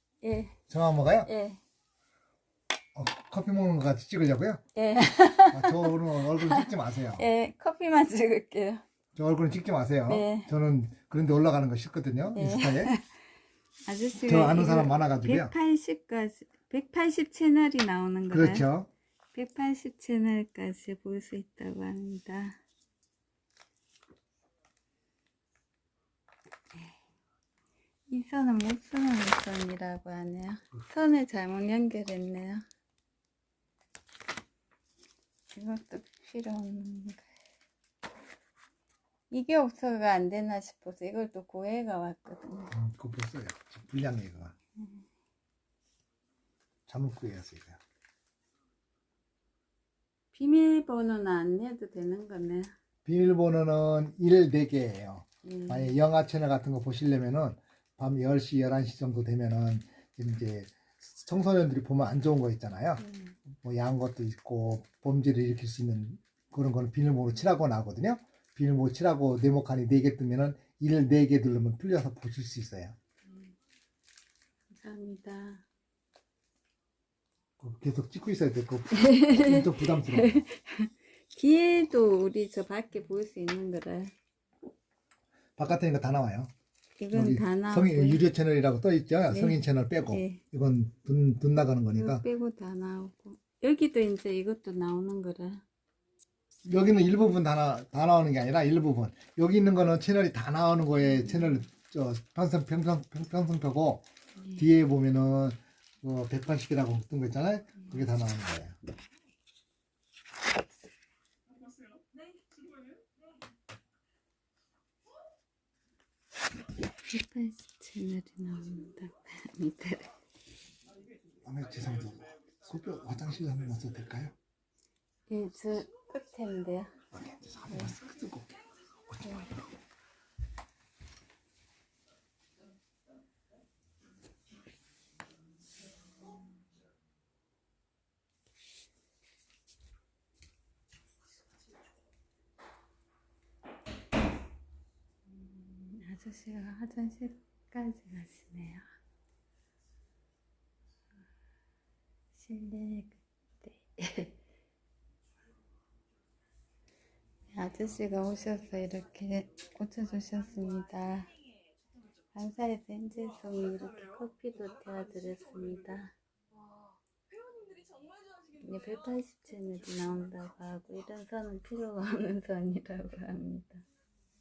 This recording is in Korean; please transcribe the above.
예, 저만 먹어요? 예, 어, 커피 먹는 거 같이 찍으려고요? 예, 아, 저 오늘 얼굴 찍지 마세요. 예, 커피만 찍을게요. 저 얼굴은 찍지 마세요. 네. 저는 그런데 올라가는 거 싫거든요. 네. 인스타에. 아저씨가 저 아는 사람 많아가지고요. 180까지, 180 채널이 나오는 거예요. 그렇죠. 180 채널까지 볼 수 있다고 합니다. 이 선은 못 쓰는 선이라고 하네요. 선을 잘못 연결했네요. 이것도 필요 없는 거예요. 이게 없어가 안 되나 싶어서 이걸 또 고해가 왔거든요. 음, 그거 벌써요. 불량이 이거. 잘못 구해서 이거. 비밀번호는 안 내도 되는 거네. 비밀번호는 1, 4개예요. 음. 만약에 영화 채널 같은 거 보시려면은 밤 10시, 11시 정도 되면은 이제 청소년들이 보면 안 좋은 거 있잖아요. 음. 뭐 야한 것도 있고 범죄를 일으킬 수 있는 그런 거는 비밀번호 칠하고 나거든요. 비밀번호 칠하고 네모칸이 4개 뜨면은 1, 4개 누르면 틀려서 보실 수 있어요. 감사합니다. 그거 계속 찍고 있어야 돼. 그거 좀 부담스러워. 뒤에도 우리 저 밖에 볼 수 있는 거라. 바깥에 있는 거 다 나와요. 이건 다 나오고. 성인 유료 채널이라고 떠 있죠. 네. 성인 채널 빼고 네. 이건 돈, 돈 나가는 거니까 빼고 다 나오고. 여기도 이제 이것도 나오는 거라. 여기는 일부분 다, 나, 다 나오는 게 아니라 일부분 여기 있는 거는 채널이 다 나오는 거에 채널 저 편성 편성 편성표고 네. 뒤에 보면은 뭐 180이라고 뜬 거 있잖아요. 그게 다 나오는 거예요. 햇반 채널이 나온다고 합니다. 아마 죄송해도 소변 화장실 한번 와서 될까요? 예, 저 끝인데요. 아, 네. 한번 와서 쓰고 올게요. 아저씨가 화장실까지 가시네요. 실내 그때 아저씨가 오셔서 이렇게 고쳐주셨습니다. 감사의 벤제송이 이렇게 커피도 태워드렸습니다. 이제 180 채널이 나온다고 하고 이런 선은 필요가 없는 선이라고 합니다.